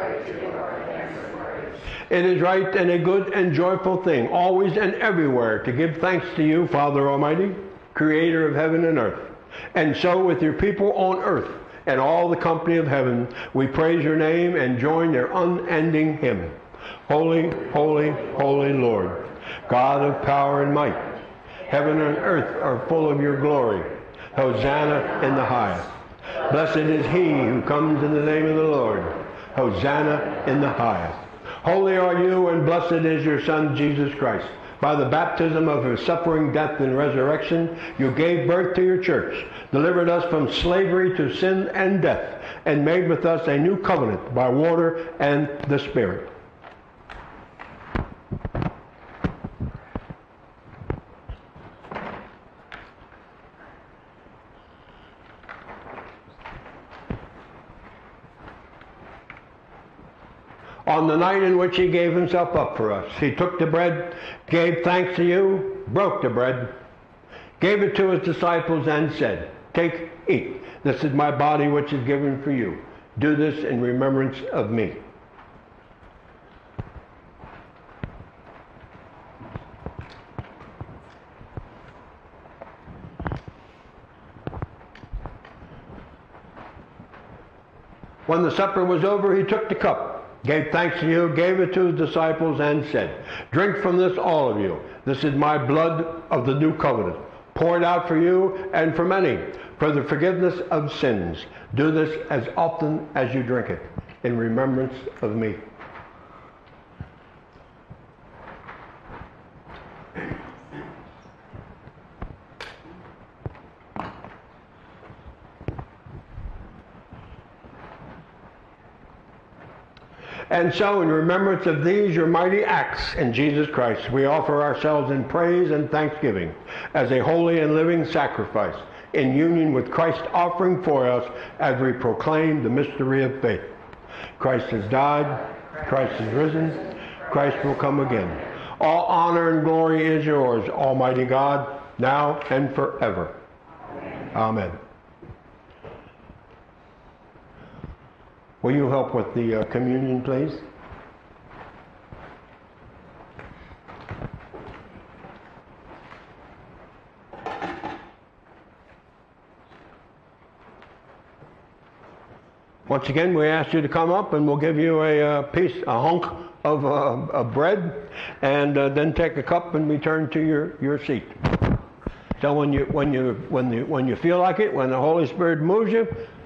It is right and a good and joyful thing, always and everywhere, to give thanks to you, Father Almighty, creator of heaven and earth. And so with your people on earth and all the company of heaven, we praise your name and join their unending hymn. Holy, holy, holy Lord, God of power and might. Heaven and earth are full of your glory. Hosanna in the highest. Blessed is he who comes in the name of the Lord. Hosanna in the highest. Holy are you and blessed is your Son, Jesus Christ. By the baptism of his suffering, death, and resurrection, you gave birth to your church, delivered us from slavery to sin and death, and made with us a new covenant by water and the Spirit. On the night in which he gave himself up for us. He took the bread, gave thanks to you, broke the bread, gave it to his disciples, and said, Take, eat. This is my body which is given for you. Do this in remembrance of me. When the supper was over, he took the cup gave thanks to you, gave it to his disciples, and said, Drink from this, all of you. This is my blood of the new covenant, poured out for you and for many, for the forgiveness of sins. Do this as often as you drink it, in remembrance of me. And so, in remembrance of these, your mighty acts in Jesus Christ, we offer ourselves in praise and thanksgiving as a holy and living sacrifice in union with Christ offering for us as we proclaim the mystery of faith. Christ has died, Christ is risen, Christ will come again. All honor and glory is yours, Almighty God, now and forever. Amen. Amen. Will you help with the uh, communion, please? Once again, we ask you to come up and we'll give you a uh, piece, a hunk of, uh, bread, and uh, then take a cup and return to your, your seat. So when you, when, you, when, you, when you feel like it, when the Holy Spirit moves you,